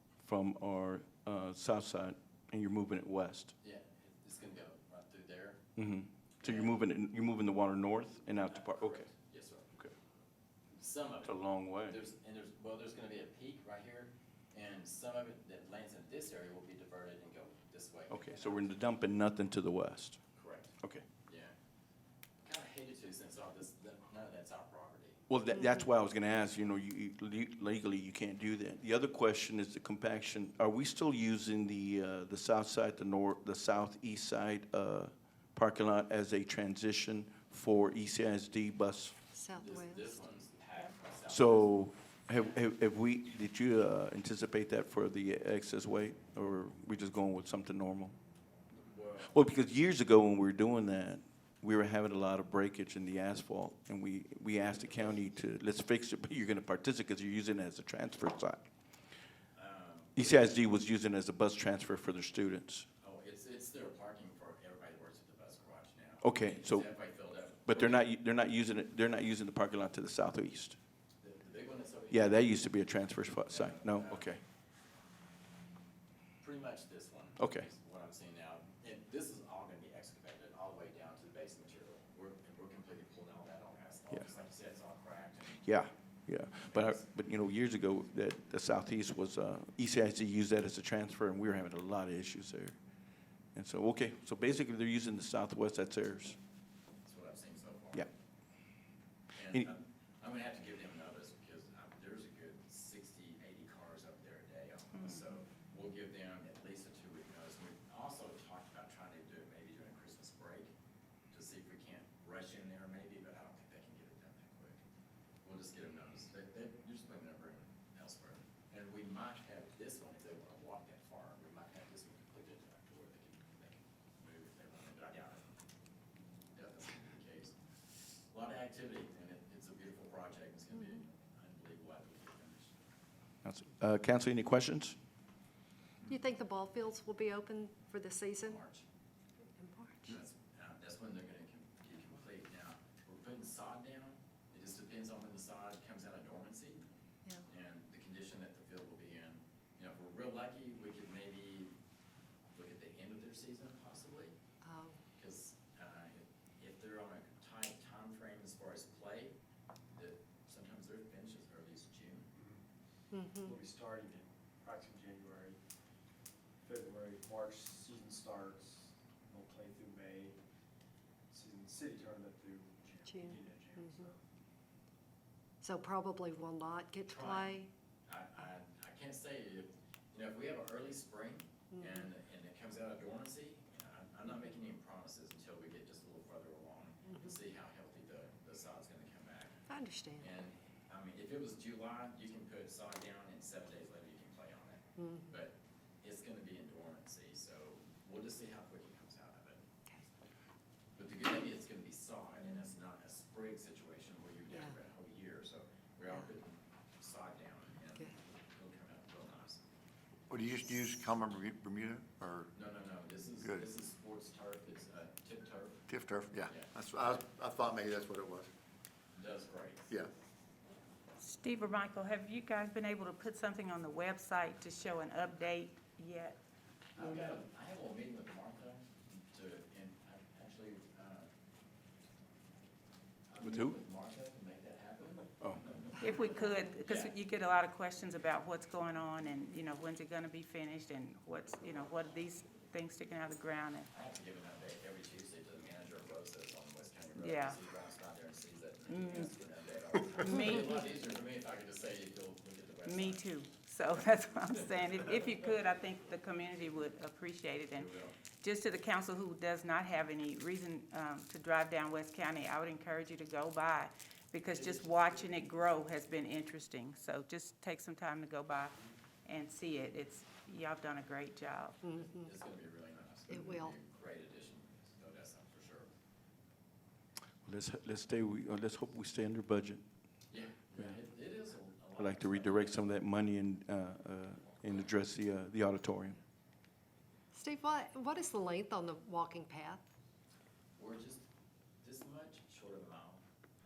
from our uh, south side and you're moving it west. Yeah, it- it's gonna go right through there. Mhm. So you're moving, it- you're moving the water north and out to Park, okay. Correct. Yes, sir. Okay. Some of It's a it, long way. there's, and there's, well, there's gonna be a peak right here, and some of it that lands in this area will be diverted and go this way. Okay, so we're dumping nothing to the west. Correct, Okay. yeah. Kinda hated to since all this, that- none of that's our property. Well, that, that's why I was gonna ask, you know, you, you- le- legally, you can't do that. The other question is the compaction. Are we still using the, uh, the south side, the north, the southeast side, uh, parking lot as a transition for E ECISD bus? This, this Southwest. one's half. by south. So have, have, have we, did you, uh, anticipate that for the excess weight? Or we just going with something normal? Well, Well, because years ago when we were doing that, we were having a lot of breakage in the asphalt, and we, we asked the county to, let's fix it, but you're gonna participate, because you're using it as a transfer site. E um, ECISD was using it as a bus transfer for their students, oh, it's, it's their parking for everybody that works at the bus garage now. Okay, It's so- halfway filled up. but they're not, they're not using it, they're not using the parking lot to the southeast. The, the big one that's over here, Yeah, that used to be a transfer spot site, no, okay, pretty much this one. Okay. is What I'm seeing now, and this is all gonna be excavated all the way down to the base material. We're, and we're completely pulling all that on asphalt, Yeah. just like you said, it's all cracked. and- yeah, yeah. But I, but you know, years ago, that, the southeast was, uh, ECISD used that as a transfer, and we were having a lot of issues there. And so, okay, so basically, they're using the southwest, that's theirs. That's what I've seen so far. Yeah. And Any- I'm, I'm gonna have to give them notice because um, there's a good sixty, eighty cars up there a day almost. So we'll give them at least a two-week notice. We also talked about trying to do it maybe during Christmas break to see if we can't rush in there maybe, but I don't think they can get it done that quick. We'll just get them notice. They, they, you're just moving everyone elsewhere. And we might have this one if they wanna walk that far. We might have this one completed after where they can, they can move if they want to, but I doubt it. Doubt that's gonna be the case. A lot of activity, and it, it's a beautiful project, it's gonna be unbelievable after we get finished. Counsel- Uh, counsel, any questions? You think the ball fields will be open for the season? March, that's, uh, that's when they're gonna com- get complete now. We're putting sod down, it just depends on when the sod comes out of dormancy Yeah. and the condition that the field will be in. You know, if we're real lucky, we could maybe look at the end of their season possibly, Oh, because, uh, if- if they're on a tight time frame as far as play, that sometimes their finish is early as June. mhm. We'll be starting in approximately January, February, March, season starts, we'll play through May, season, city tournament through June. June, beginning of June, so. So probably will not get to play? I, I, I can't say if, you know, if we have an early spring Mm-hmm. and, and it comes out of dormancy, you know, I'm, I'm not making any promises until we get just a little further along and see how healthy the, the sod's gonna come back. I understand. And, I mean, if it was July, you can put sod down and seven days later you can play on it. Mm. But it's gonna be in dormancy, so we'll just see how quick it comes out of it. Okay. But the good thing is it's gonna be sod and it's not a sprig situation where you're down Yeah. for a whole year, so we are putting sod down and Good. it'll come out real nice. Would you just use common Bermu- Bermuda or No, no, no, this is, Good. this is sports turf, it's uh, tip turf, TIF turf? Yeah, Yeah. that's, I, I thought maybe that's what it was. does great. Yeah. Steve or Michael, have you guys been able to put something on the website to show an update yet? I've got, a- I have a meeting with Martha to, and I actually, uh. I'll With meet who? With Martha to make that happen. Oh. If we could, because Yeah. you get a lot of questions about what's going on and, you know, when's it gonna be finished and what's, you know, what are these things sticking out of the ground and, I have to give an update every Tuesday to the manager of Rosa's on West County Road. Yeah. Mm. She drives by there and sees it. and she asks for an update all the time. Me- It'd be a lot easier for me if I could just say, you'll look at the website. Me too. So that's what I'm saying. If, if you could, I think the community would appreciate it. And just to the council who does not have any reason, um, to drive down West County, I would encourage you to go by because just watching it grow has been interesting. So just take some time to go by and see it. It's, y'all have done a great job. It's gonna be really nice. Mm-hmm. It It'll be will. a Great addition, no, that's not for sure. Let's, let's stay, we- uh, let's hope we stay under budget. Yeah, Yeah. it, it is a a lot. I'd like to of stuff. redirect some of that money and, uh, uh, and address the, uh, the auditorium. Steve, what, what is the length on the walking path? We're just this much short of a mile.